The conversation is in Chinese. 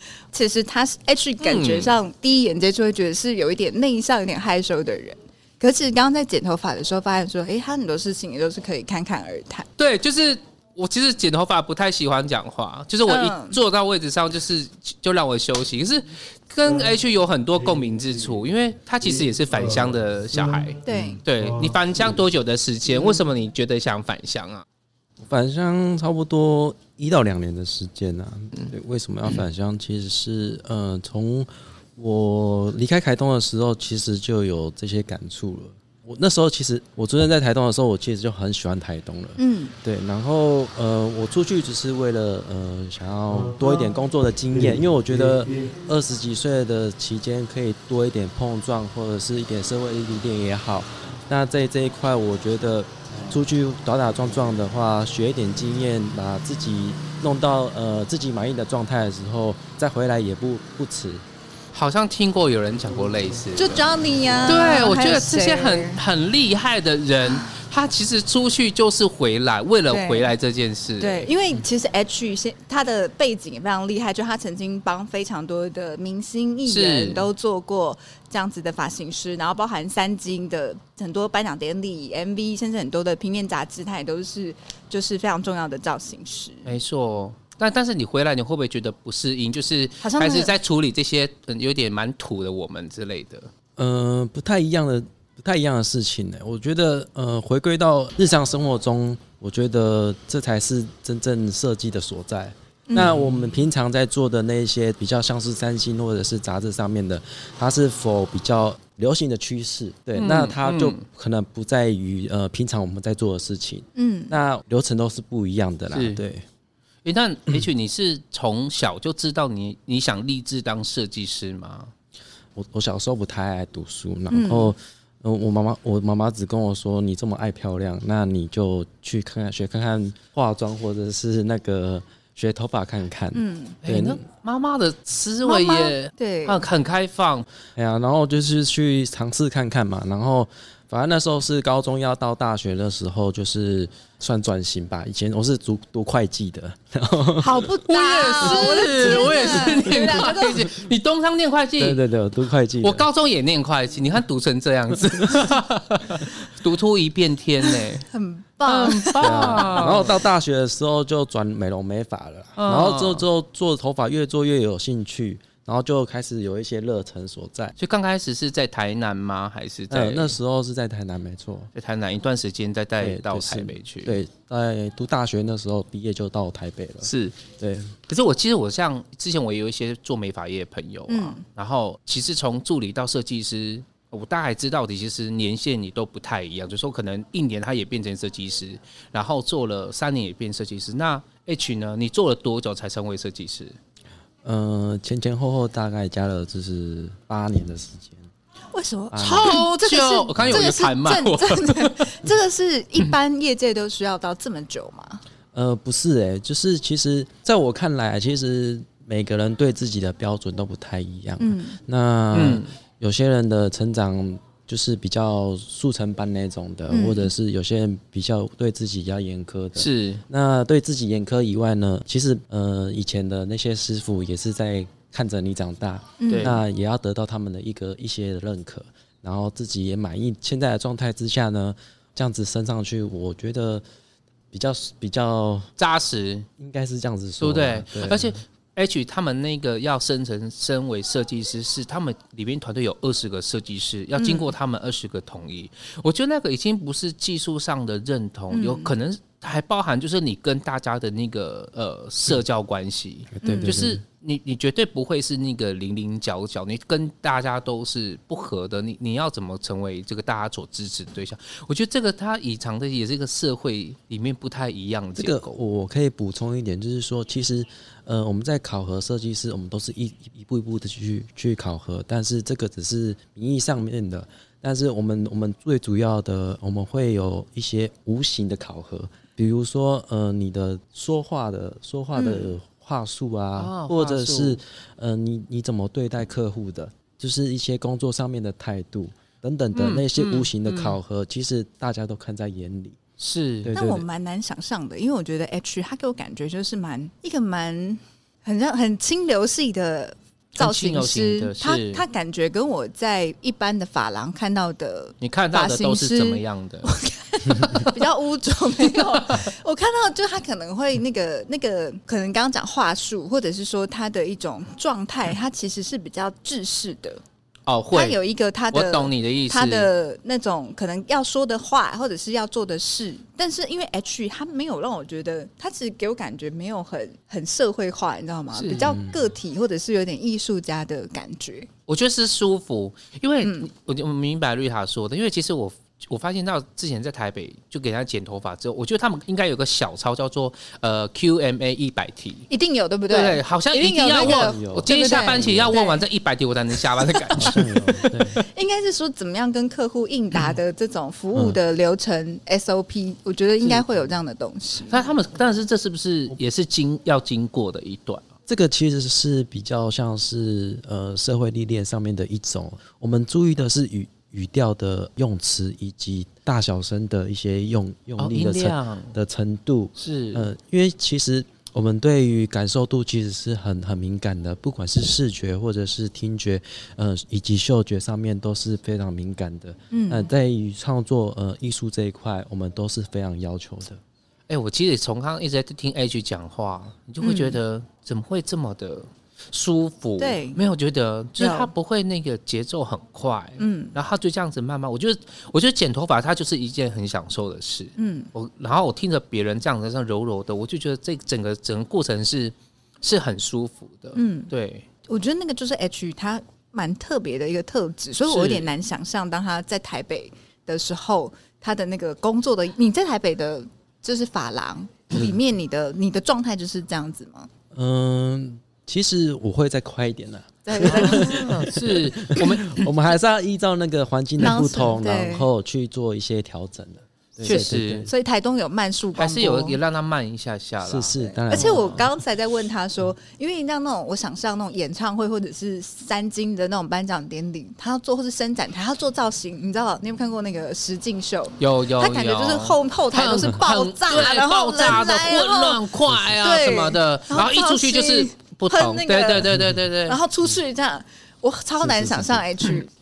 其实他是 H 感觉上第一眼接触会觉得是有一点内向、有点害羞的人。可是其实刚刚在剪头发的时候，发现说，诶，他很多事情也都是可以侃侃而谈。对，就是我其实剪头发不太喜欢讲话，就是我嗯一坐到位置上，就是就让我休息。可是跟嗯 H 有很多共鸣之处，因为他其实也是返乡的小孩。对，对你返乡多久的时嗯间？为什么你觉得想返乡啊？返乡差不多一到两年的时间啊。对，为什么要返乡？其实是呃，从我离开台东的时候，其实就有这些感触了。我那时候其实我出生在台东的时候，我其实就很喜欢台东了。嗯，对，然后呃，我出去只是为了呃想要多一点工作的经验，因为我觉得二十几岁的期间可以多一点碰撞，或者是一点社会历练也好。那在这一块，我觉得出去打打撞撞的话，学一点经验，把自己弄到呃自己满意的状态的时候，再回来也不不迟。好像听过有人讲过类似的，就 Johnny 呀、对，我觉啊还有得这些谁很很厉害的人，他其实出去就是回来，为了对回来这件事。对，，因为其实 H 现他的背景也非常厉害，就他曾经帮非常多的明星艺是人都做过这样子的发型师，然后包含三金的很多颁奖典礼、MV，甚至很多的平面杂志，他也都是就是非常重要的造型师。没错。但但是你回来，你会不会觉得不适应？就是好像开那始个在处理这些嗯有点蛮土的我们之类的。呃，不太一样的不太一样的事情呢、我觉得呃，回归到日常生活中，我觉得这才是真正设计的所在。嗯那我们平常在做的那些比较像是三星或者是杂志上面的，它是否比较流行的趋势？对，嗯那它就嗯可能不在于呃平常我们在做的事情，嗯，那流程都是不一样的啦是。对，诶，那也许你是从小就知道你你想立志当设计师吗？我我小时候不太爱读书，然后、呃我妈妈我妈妈只跟我说，你这么爱漂亮，那你就去看看学看看化妆或者是那个学头发看看。嗯，诶，对，那妈妈的思维妈妈也对很很开放，哎呀，然后就是去尝试看看嘛，然后。反正那时候是高中要到大学的时候，就是算转型吧。以前我是读读会计的，好不搭哦，我我的天是，哪我也是你们念两个会都计。你东商念会 对计，对对，我读会计的。我高中也念会计，你看读成这样 子，读出一变天呢，很棒，很对啊，然棒。后到大学的时候就转美容美发了啦，嗯然后之后之后做头发越做越有兴趣，然后就开始有一些热忱所在。就刚开始是在台南吗？还是在呃，那时候是在台南，没错。在台南一段时间，再带对，到就是台北去？，对，在读大学那时候毕业就到台北了。是。对，可是我其实我像之前我也有一些做美发业的朋友啊，嗯然后其实从助理到设计师，我大概知道的其实年限也都不太一样，就说可能一年他也变成设计师，然后做了三年也变设计师。那 H 呢？你做了多久才成为设计师？呃，前前后后大概加了就是八年的时间。 为什么？超这个是嗯久我看有这人个是盘骂我正正的， 这个是一般业界都需要到这么久吗？呃，不是哎、就是其实在我看来，啊其实每个人对自己的标准都不太一样。啊嗯那、嗯有些人的成长就是比较速成班那种的，嗯或者是有些人比较对自己比较严苛的。是那对自己严苛以外呢，其实呃以前的那些师傅也是在看着你长大，对那也要得到他们的一个一些的认可，然后自己也满意现在的状态之下呢，这样子升上去，我觉得比较比较扎实，应该是这样子对说不啊，对？而而且 H 他们那个要升成身为设计师，是他们里面团队有二十个设计师，嗯要经过他们二十个同意。我觉得那个已经不是技术上的认嗯同，有可能还包含就是你跟大家的那个呃社交关系，对对就是你你绝对不会是那个零零角角，你跟大家都是不合的，你你要怎么成为这个大家所支持的对象？我觉得这个它隐藏的也是一个社会里面不太一样的这结个构。我可以补充一点，就是说，其实，呃，我们在考核设计师，我们都是一一一步一步的去去考核，但是这个只是名义上面的，但是我们我们最主要的，我们会有一些无形的考核，比如说，呃，你的说话的说话的话术啊，嗯哦或者话术是，呃，你你怎么对待客户的，就是一些工作上面的态度等等的嗯那些嗯无形的嗯考核，其实大家都看在眼里。是对那对我对蛮难想象的，因为我觉得 H 他给我感觉就是蛮一个蛮很像很清流系的造型很清师流型的，他是他感觉跟我在一般的发廊看到的 你看到的都是怎么样的？比较污浊，没 有。我看到就他可能会那个那个，可能刚刚讲话术，或者是说他的一种状态，他其实是比较制式的。 哦，他会，有一个他的，我懂你的意思。他的那种可能要说的话，或者是要做的事，但是因为 H 他没有让我觉得，他其实给我感觉没有很很社会化，你知道吗？是嗯比较个体，或者是有点艺术家的感觉。我觉得是舒服，因为嗯我就我明白绿塔说的，因为其实我我发现到之前在台北就给他剪头发之后，我觉得他们应该有个小操叫做呃 QMA 一百题。一定有，对不对对？好像一定定有要那问，个有我今天下班前要问完这对一百题，我才能下班的感觉。 应该是说怎么样跟客户应答的这种服嗯务的流程 SOP，我觉得应该会有这样的东西。那他们，但是这是不是也是经要经过的一段？这个其实是比较像是呃社会历练上面的一种，我们注意的是语语调的用词以及大小声的一些用用力的哦音程、量的程度。是，呃，因为其实我们对于感受度其实是很很敏感的，不管是视觉或者是听觉，呃，以及嗅觉上面都是非常敏感的。嗯，呃，在于创作呃艺术这一块，我们都是非常要求的。哎、我其实从刚刚一直在听 H 讲话，你就会嗯觉得、怎么会这么的舒服？对没有觉得，就是有他不会那个节奏很快，嗯然后他就这样子慢慢。我觉得，我觉得剪头发它就是一件很享受的事。嗯，我然后我听着别人这样子这样柔柔的，我就觉得这整个整个过程是是很舒服的。嗯对， 我觉得那个就是 H 他蛮特别的一个特质，所以是我有点难想象，当他在台北的时候，他的那个工作的，你在台北的，就是法郎里面，你的你的状态就是这样子吗？嗯，其实我会再快一点啦。对对，是我们 我们还是要依照那个环境的不同，当时对然后去做一些调整的。对确对对实对所以台东有慢速还光波，是有也让它慢一下下啦。是是，当然。而且我刚才在问他说，因为像那种我想上那种演唱会或者是三金的那种颁奖典礼，他要做或是伸展台，他要做造型，你知道？你有没有看过那个实境秀？有有，他感觉就是有后后台都是爆炸很对然后爆炸的人来混乱快啊对什么的，然后然后一出去就是不同，喷对那个嗯对对对对对然。后出去这样，我超难想象嗯 H